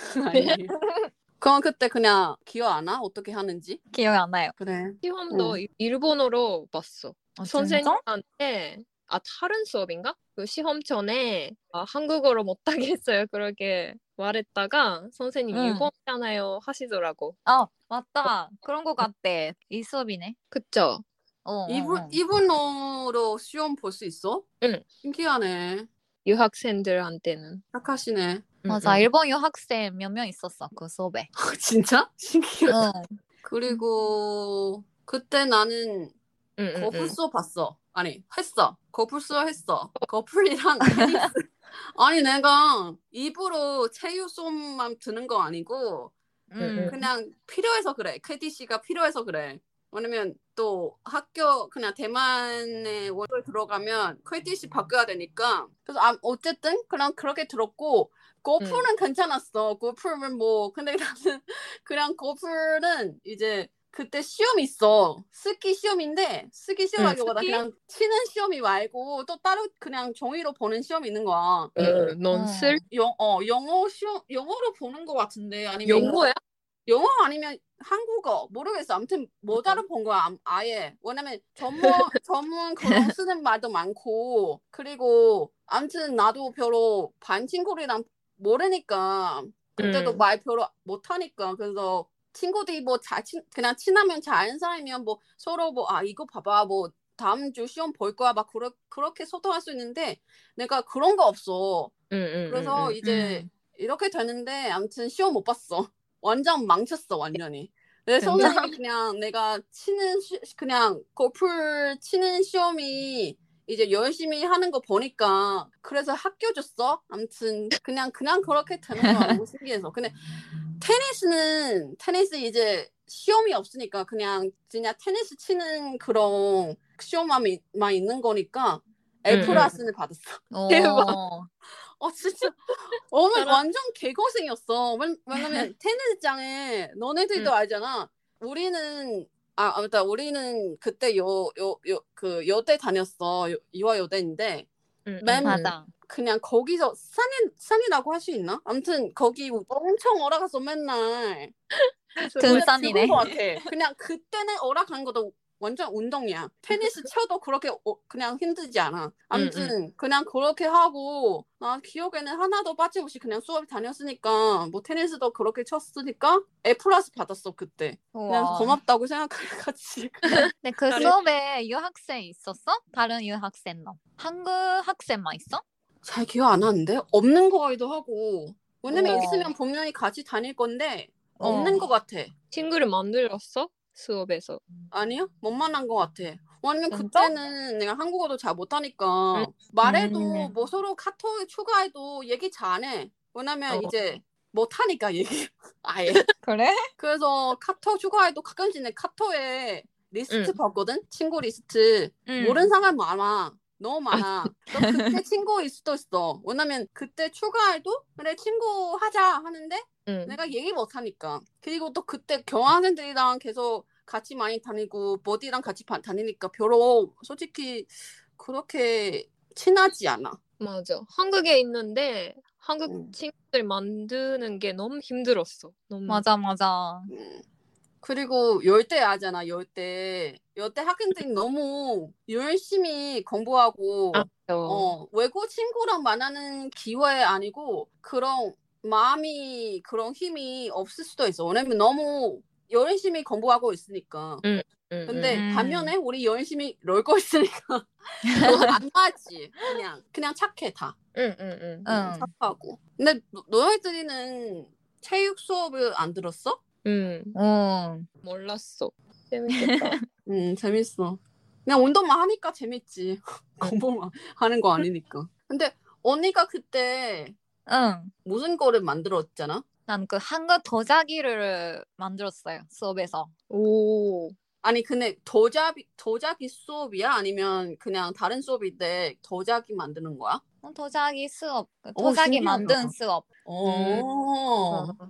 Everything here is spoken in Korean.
아니. 그럼 그때 그냥 기억 안 나? 어떻게 하는지? 기억이 안 나요 그래. 시험도 응. 일- 일본어로 봤어. 아, 진짜? 선생님한테 아 다른 수업인가? 그 시험 전에 아, 한국어로 못하겠어요 그렇게 말했다가 선생님 응. 일본잖아요 하시더라고. 어 맞다 그런 거 같대 이 수업이네 그쵸? 어, 이분 어, 어. 이분으로 시험 볼 수 있어? 응. 신기하네. 유학생들한테는. 착하시네. 맞아 음, 응, 응. 일본 유학생 몇 명 있었어 그 수업에 어, 진짜? 신기해. 응. 그리고 그때 나는 응, 응, 응. 거풀소 봤어. 아니 했어. 거풀소 했어. 거풀이랑 테니스. 아니 내가 입으로 체육 수업만 드는 거 아니고 응. 음, 그냥 필요해서 그래. KDC가 필요해서 그래. 왜냐면 또 학교 그냥 대만에 원을 들어가면 KDC 바꿔야 되니까. 그래서 아, 어쨌든 그냥 그렇게 들었고 고풀은 괜찮았어. 고풀은 뭐 근데 나는 그냥 고풀은 이제 그때 시험 이 있어. 스키 시험인데 스키 시험하기보다 스키? 그냥 치는 시험이 말고 또 따로 그냥 종이로 보는 시험이 있는 거야. 어, 넌 어. 쓸? 영, 어, 영어 시험 영어로 보는 거 같은데 아니면 영어야? 영어 아니면 한국어 모르겠어. 아무튼 뭐 그러니까. 따로 본 거야. 암- 아예 왜냐면 전문 전문 그런 쓰는 말도 많고 그리고 아무튼 나도 별로 반 친구들이랑 모르니까 그때도 음. 말 별로 못 하니까 그래서 친구들이 뭐잘 친, 그냥 친하면 잘 아는 사람이면 뭐 서로 뭐 아 이거 봐봐 뭐 다음 주 시험 볼 거야 막 그러, 그렇게 소통할 수 있는데 내가 그런 거 없어. 응, 응, 그래서 응, 이제 음. 이렇게 되는데 아무튼 시험 못 봤어. 완전 망쳤어 완전히. 내 진짜? 선생님이 그냥 내가 치는 시, 그냥 고풀 치는 시험이 이제 열심히 하는 거 보니까 그래서 학교 줬어. 아무튼 그냥 그냥 그렇게 되는 거 너무 신기해서. 근데 테니스는 테니스 이제 시험이 없으니까 그냥 그냥 테니스 치는 그런 시험만 이- 만 있는 거니까 음, 음. A 플러스는 받았어. 어. 대박. 어 진짜 어머 사람- 완전 개고생이었어. 왜- 왜냐면 테니스장에 너네들도 알잖아. 우리는 아 아무튼 우리는 그때 요 요 요 그 여대 다녔어. 요- 이화 여대인데 응, 응, 맨- 응. 맞아 그냥 거기서 산이 산이라고 할 수 있나? 아무튼 거기 엄청 올라가서 맨날 등산이네. 죽은 것 같아. 그냥 그때는 오락한 것도 완전 운동이야. 테니스 쳐도 그렇게 오- 그냥 힘들지 않아. 아무튼 그냥 그렇게 하고 나 기억에는 하나도 빠짐없이 그냥 수업 다녔으니까 뭐 테니스도 그렇게 쳤으니까 A 플러스 받았어 그때. 그냥 우와. 고맙다고 생각하지. 근데 그 다른- 수업에 유학생 있었어? 다른 유학생 너 한국 학생만 있어? 잘 기억 안 나는데 없는 거기도 하고 왜냐면 어. 있으면 분명히 같이 다닐 건데 없는 어. 것 같아. 친구를 만들었어? 수업에서. 아니요, 못 만난 것 같아. 왜냐면 진짜? 그때는 내가 한국어도 잘 못하니까 음. 말해도 음. 뭐 서로 카톡에 추가해도 얘기 잘 안 해. 왜냐면 어. 이제 못하니까 얘기 아예. 그래? 그래서 카톡 추가해도 가끔씩 내 카톡에 리스트 음. 봤거든? 친구 리스트. 음. 모르는 사람 많아. 너무 많아. 또 그때 친구일 수도 있어. 왜냐면 그때 추가해도 그래 친구 하자 하는데 응. 네. 내가 얘기 못하니까. 그리고 또 그때 경화생들이랑 계속 같이 많이 다니고 버디랑 같이 바- 다니니까 별로 솔직히 그렇게 친하지 않아. 맞아. 한국에 있는데 한국 음. 친구들 만드는 게 너무 힘들었어. 너무. 맞아 맞아 음. 그리고 열대 알잖아 열대 열대 학생들이 너무 열심히 공부하고 아, 어. 어, 외국 친구랑 만나는 기회 아니고 그런 마음이 그런 힘이 없을 수도 있어. 왜냐면 너무 열심히 공부하고 있으니까. 응, 근데 음. 반면에 우리 열심히 놀고 있으니까 너무 안 맞지. 그냥 그냥 착해 다. 응, 응, 응. 어. 응. 착하고. 근데 너- 너희들이는 체육 수업을 안 들었어? 응. 응 몰랐어. 재밌겠다. 음 재밌어. 그냥 운동만 하니까 재밌지. 공부만 하는 거 아니니까. 근데 언니가 그때 응. 무슨 거를 만들었잖아? 난 그 한글 도자기를 만들었어요 수업에서 오. 아니 근데 도자기 도자기 수업이야 아니면 그냥 다른 수업인데 도자기 만드는 거야? 어, 도자기 수업 그 도자기 신기하다. 만든 수업 오. 어.